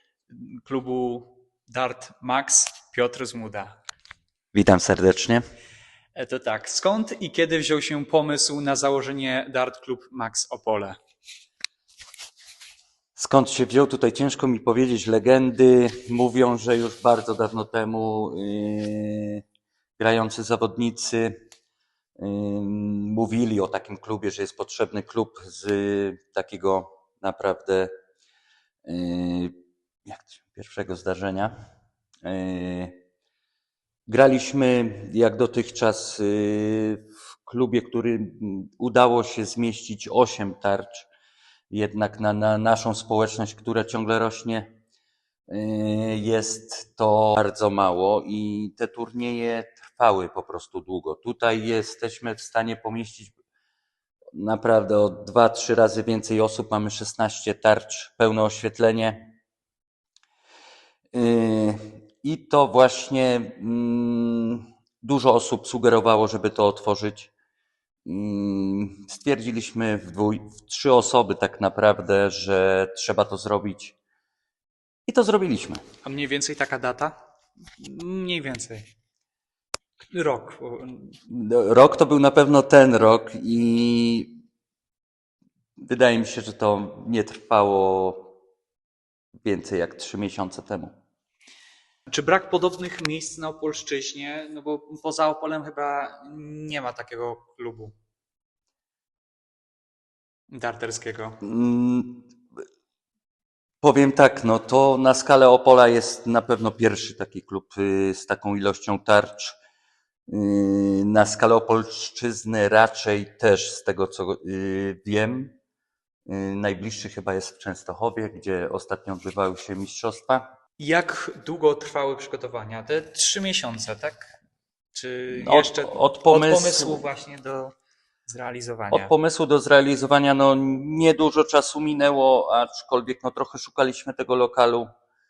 klubu Dart Max, Piotr Zmuda. Witam serdecznie. E, To tak, skąd i kiedy wziął się pomysł na założenie Dart Club Max Opole? Skąd się wziął tutaj ciężko mi powiedzieć. Legendy mówią, że już bardzo dawno temu yy, grający zawodnicy mówili o takim klubie, że jest potrzebny klub z takiego naprawdę yy, jak to pierwszego zdarzenia. Yy, Graliśmy jak dotychczas yy, w klubie, który mm, udało się zmieścić 8 tarcz. Jednak na, na naszą społeczność, która ciągle rośnie, jest to bardzo mało i te turnieje trwały po prostu długo. Tutaj jesteśmy w stanie pomieścić naprawdę o 2-3 razy więcej osób. Mamy 16 tarcz, pełne oświetlenie. Yy, I to właśnie mm, dużo osób sugerowało, żeby to otworzyć. Mm, Stwierdziliśmy w, dwój, w trzy osoby tak naprawdę, że trzeba to zrobić. I to zrobiliśmy. A mniej więcej taka data? Mniej więcej. Rok. bo- Rok to był na pewno ten rok i wydaje mi się, że to nie trwało więcej jak trzy miesiące temu. Czy brak podobnych miejsc na Opolszczyźnie? No bo poza Opolem chyba nie ma takiego klubu darterskiego. Mm, Powiem tak, no to na skalę Opola jest na pewno pierwszy taki klub y, z taką ilością tarcz. Y, Na skalę Opolszczyzny raczej też z tego co y, wiem. Y, Najbliższy chyba jest w Częstochowie, gdzie ostatnio odbywały się mistrzostwa. Jak długo trwały przygotowania? Te trzy miesiące, tak? Czy Od- jeszcze od od pomysłu- pomysłu właśnie do zrealizowania? Od pomysłu do zrealizowania no niedużo czasu minęło, aczkolwiek no trochę szukaliśmy tego lokalu.